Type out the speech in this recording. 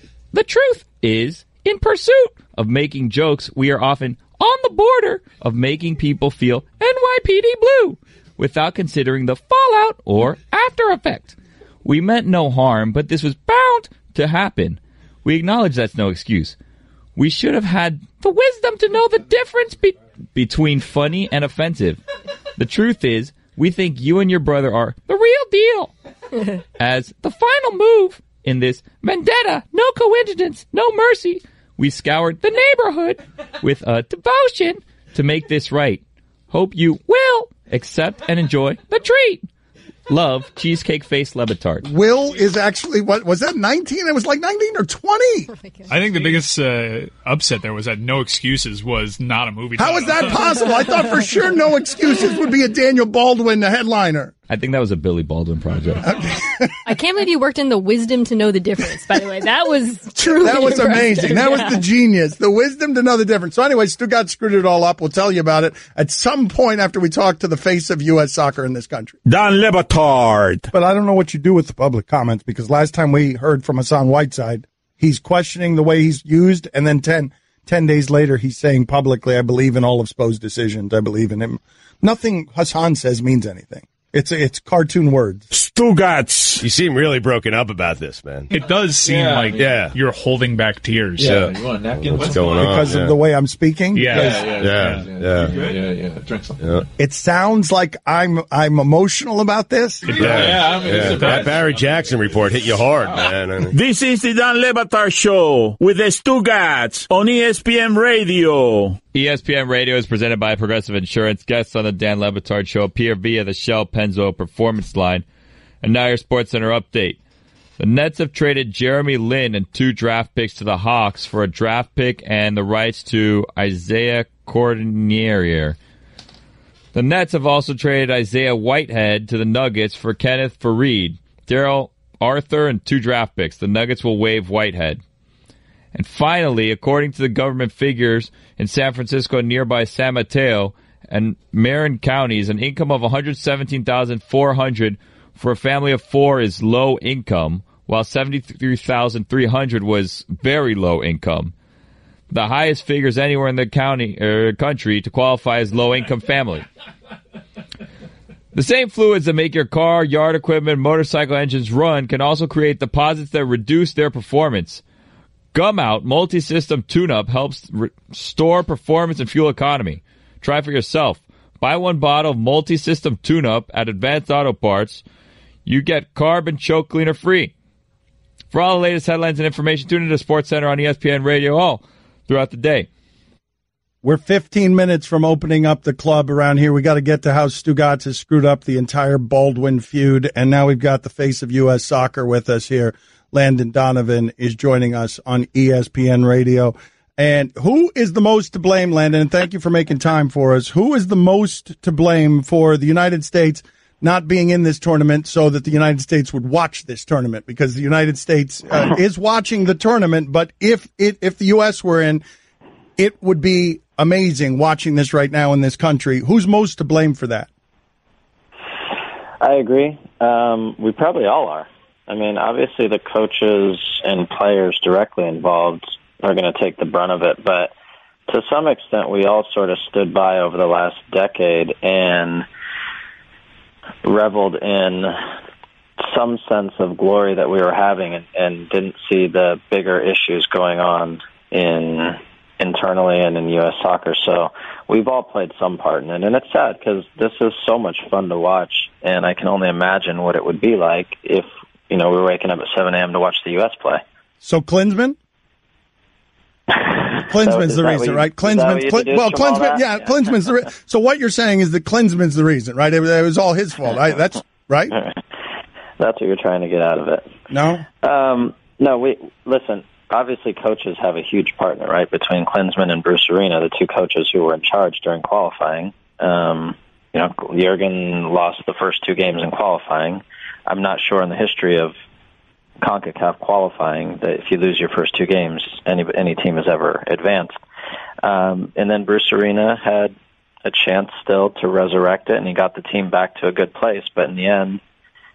The truth is, in pursuit of making jokes, we are often on the border of making people feel NYPD blue without considering the fallout or after effect. We meant no harm, but this was bound to happen. We acknowledge that's no excuse. We should have had the wisdom to know the difference be- between funny and offensive. The truth is, we think you and your brother are the real deal. As the final move in this vendetta, no coincidence, no mercy, we scoured the neighborhood with a devotion to make this right. Hope you will accept and enjoy the treat. Love, Cheesecake Face Le Batard. Will is actually what was that 19? It was like 19 or 20. I think the biggest uh, upset there was that No Excuses was not a movie. How is that possible? I thought for sure no excuses would be a Daniel Baldwin the headliner. I think that was a Billy Baldwin project. I can't believe you worked in the wisdom to know the difference. By the way, that was truly That was impressive. amazing. That Yeah. was the genius, the wisdom to know the difference. So anyway, Stugotz screwed it all up. We'll tell you about it at some point after we talk to the face of U.S. soccer in this country. Don Le Batard. But I don't know what you do with the public comments because last time we heard from Hassan Whiteside, he's questioning the way he's used, and then 10, 10 days later, he's saying publicly, I believe in all of Spo's decisions. I believe in him. Nothing Hassan says means anything. It's it's cartoon words. Stugotz. You seem really broken up about this, man. It does seem Yeah. like Yeah. you're holding back tears. Yeah. You want a napkin? What's going on? Because Yeah. of the way I'm speaking. Yeah. Because Yeah, yeah, yeah. Yeah, yeah. Drink some. Yeah. It sounds like I'm I'm emotional about this. Yeah, yeah. That Barry Jackson report hit you hard, oh. man. This is the Dan Le Batard Show with the Stugotz on ESPN Radio. ESPN Radio is presented by Progressive Insurance. Guests on the Dan Le Batard Show appear via the Shell Pennzoil Performance Line. And now your SportsCenter update. The Nets have traded Jeremy Lin and two draft picks to the Hawks for a draft pick and the rights to Isaiah Cordinier. The Nets have also traded Isaiah Whitehead to the Nuggets for Kenneth Faried, Darrell Arthur, and two draft picks. The Nuggets will waive Whitehead. And finally, according to the government figures in San Francisco and nearby San Mateo and Marin counties, an income of 117,400 for a family of four is low income, while 73,300 was very low income. The highest figures anywhere in the county er, country to qualify as low income family. The same fluids that make your car, yard equipment, motorcycle engines run can also create deposits that reduce their performance. Gum Out Multi-System Tune-Up helps restore performance and fuel economy. Try for yourself. Buy one bottle of Multi-System Tune-Up at Advanced Auto Parts. You get carbon choke cleaner free. For all the latest headlines and information, tune into the Sports Center on ESPN Radio all throughout the day. We're 15 minutes from opening up the club around here. We got to get to how Stugatz has screwed up the entire Baldwin feud. And now we've got the face of U.S. soccer with us here. Landon Donovan is joining us on ESPN radio. And who is the most to blame, Landon? And thank you for making time for us. Who is the most to blame for the United States not being in this tournament so that the United States would watch this tournament? Because the United States uh, is watching the tournament, but if it, if the U.S. were in, it would be amazing watching this right now in this country. Who's most to blame for that? I agree. Um, we probably all are. I mean, obviously the coaches and players directly involved are going to take the brunt of it, but to some extent we all sort of stood by over the last decade and reveled in some sense of glory that we were having and, and didn't see the bigger issues going on in internally and in U.S. soccer. So we've all played some part in it, and it's sad because this is so much fun to watch, and I can only imagine what it would be like if you know we were waking up at 7 a.m. to watch the U.S. play. So Klinsmann? Klinsmann's the reason, you- right? Klinsmann. well, Klinsmann. that? Yeah, Klinsmann's the. Re- so what you're saying is that Klinsmann's the reason, right? It, it was all his fault. Right? That's right. That's what you're trying to get out of it. No. Um, no, we listen. Obviously, coaches have a huge partner, right, between Klinsmann and Bruce Arena, the two coaches who were in charge during qualifying. Um, you know, Jurgen lost the first two games in qualifying. I'm not sure in the history of CONCACAF qualifying that if you lose your first two games, any any team has ever advanced. Um, and then Bruce Arena had a chance still to resurrect it, and he got the team back to a good place. But in the end,